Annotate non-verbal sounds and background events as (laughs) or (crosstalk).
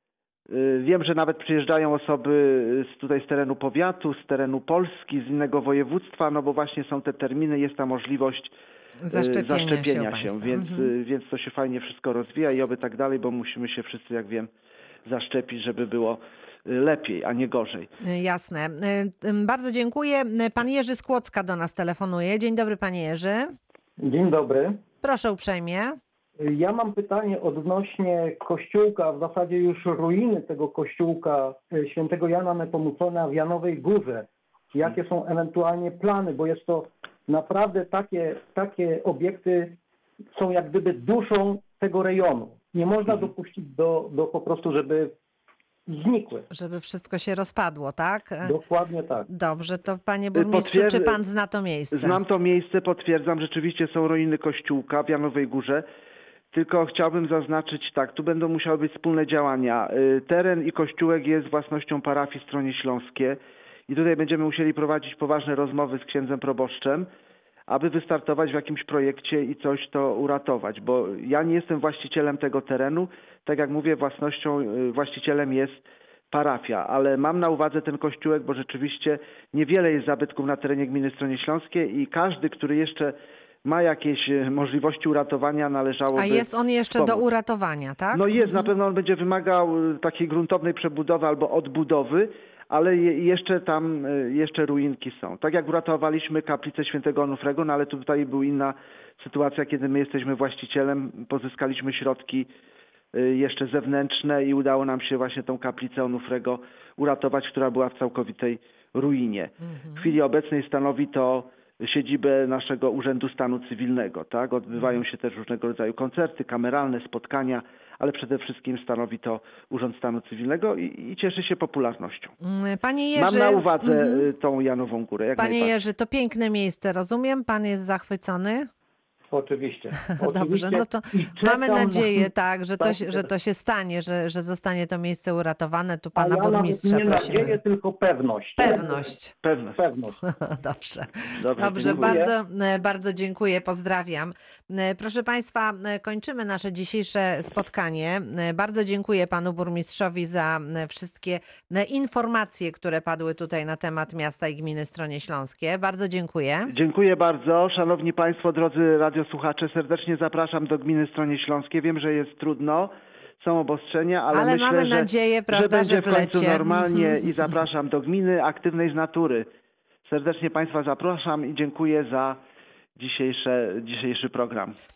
Wiem, że nawet przyjeżdżają osoby z tutaj z terenu powiatu, z terenu Polski, z innego województwa, no bo właśnie są te terminy, jest ta możliwość Zaszczepienia, zaszczepienia się, się, więc, Mhm. y, więc to się fajnie wszystko rozwija i oby tak dalej, bo musimy się wszyscy, jak wiem, zaszczepić, żeby było y, lepiej, a nie gorzej. Y, Jasne. Y, Bardzo dziękuję. Y, Pan Jerzy Skłocka do nas telefonuje. Dzień dobry, panie Jerzy. Dzień dobry. Proszę uprzejmie. Ja mam pytanie odnośnie kościółka, w zasadzie już ruiny tego kościółka świętego Jana Nepomucona w Janowej Górze. Jakie są ewentualnie plany, bo jest to naprawdę takie, takie obiekty są jak gdyby duszą tego rejonu. Nie można dopuścić do, do po prostu, żeby znikły. Żeby wszystko się rozpadło, tak? Dokładnie tak. Dobrze, to panie burmistrzu, potwierd- czy pan zna to miejsce? Znam to miejsce, potwierdzam, rzeczywiście są ruiny kościółka w Janowej Górze. Tylko chciałbym zaznaczyć tak, tu będą musiały być wspólne działania. Y, Teren i kościółek jest własnością parafii Stronie Śląskie i tutaj będziemy musieli prowadzić poważne rozmowy z księdzem proboszczem, aby wystartować w jakimś projekcie i coś to uratować, bo ja nie jestem właścicielem tego terenu. Tak jak mówię, własnością, y, właścicielem jest parafia, ale mam na uwadze ten kościółek, bo rzeczywiście niewiele jest zabytków na terenie gminy Stronie Śląskiej i każdy, który jeszcze ma jakieś e, możliwości uratowania, należałoby A jest on jeszcze do pomóc. uratowania, tak? No jest, na pewno on będzie wymagał e, takiej gruntownej przebudowy albo odbudowy, ale je, jeszcze tam, e, jeszcze ruinki są. Tak jak uratowaliśmy kaplicę świętego Onufrego, no ale tutaj była inna sytuacja, kiedy my jesteśmy właścicielem, pozyskaliśmy środki e, jeszcze zewnętrzne i udało nam się właśnie tą kaplicę Onufrego uratować, która była w całkowitej ruinie. W chwili obecnej stanowi to siedzibę naszego Urzędu Stanu Cywilnego. Tak? Odbywają się też różnego rodzaju koncerty, kameralne, spotkania, ale przede wszystkim stanowi to Urząd Stanu Cywilnego i, i cieszy się popularnością. Mm, Panie Jerzy, Mam na uwadze Mhm. y, tą Janową Górę. Panie. Jerzy, to piękne miejsce, rozumiem? Pan jest zachwycony? Oczywiście. (laughs) Dobrze, Oczywiście. no to mamy czekam na- nadzieję, (laughs) tak, że to, się- że to się stanie, że, że zostanie to miejsce uratowane. Tu pana ja burmistrza nie prosimy. nadzieję, tylko pewność. Pewność. Pewność. Pewność. (laughs) Dobrze. Dobrze, Dobrze, bardzo, e, bardzo dziękuję, pozdrawiam. E, Proszę Państwa, e, kończymy nasze dzisiejsze spotkanie. Bardzo dziękuję Panu Burmistrzowi za wszystkie informacje, które padły tutaj na temat miasta i gminy Stronie Śląskie. Bardzo dziękuję. Dziękuję bardzo. Szanowni Państwo, drodzy radiosłuchacze, serdecznie zapraszam do gminy Stronie Śląskiej. Wiem, że jest trudno, są obostrzenia, ale, Ale myślę, mamy że, nadzieję, prawda, że będzie że w końcu wlecie. normalnie (laughs) i zapraszam do gminy aktywnej z natury. Serdecznie Państwa zapraszam i dziękuję za dzisiejsze, dzisiejszy program.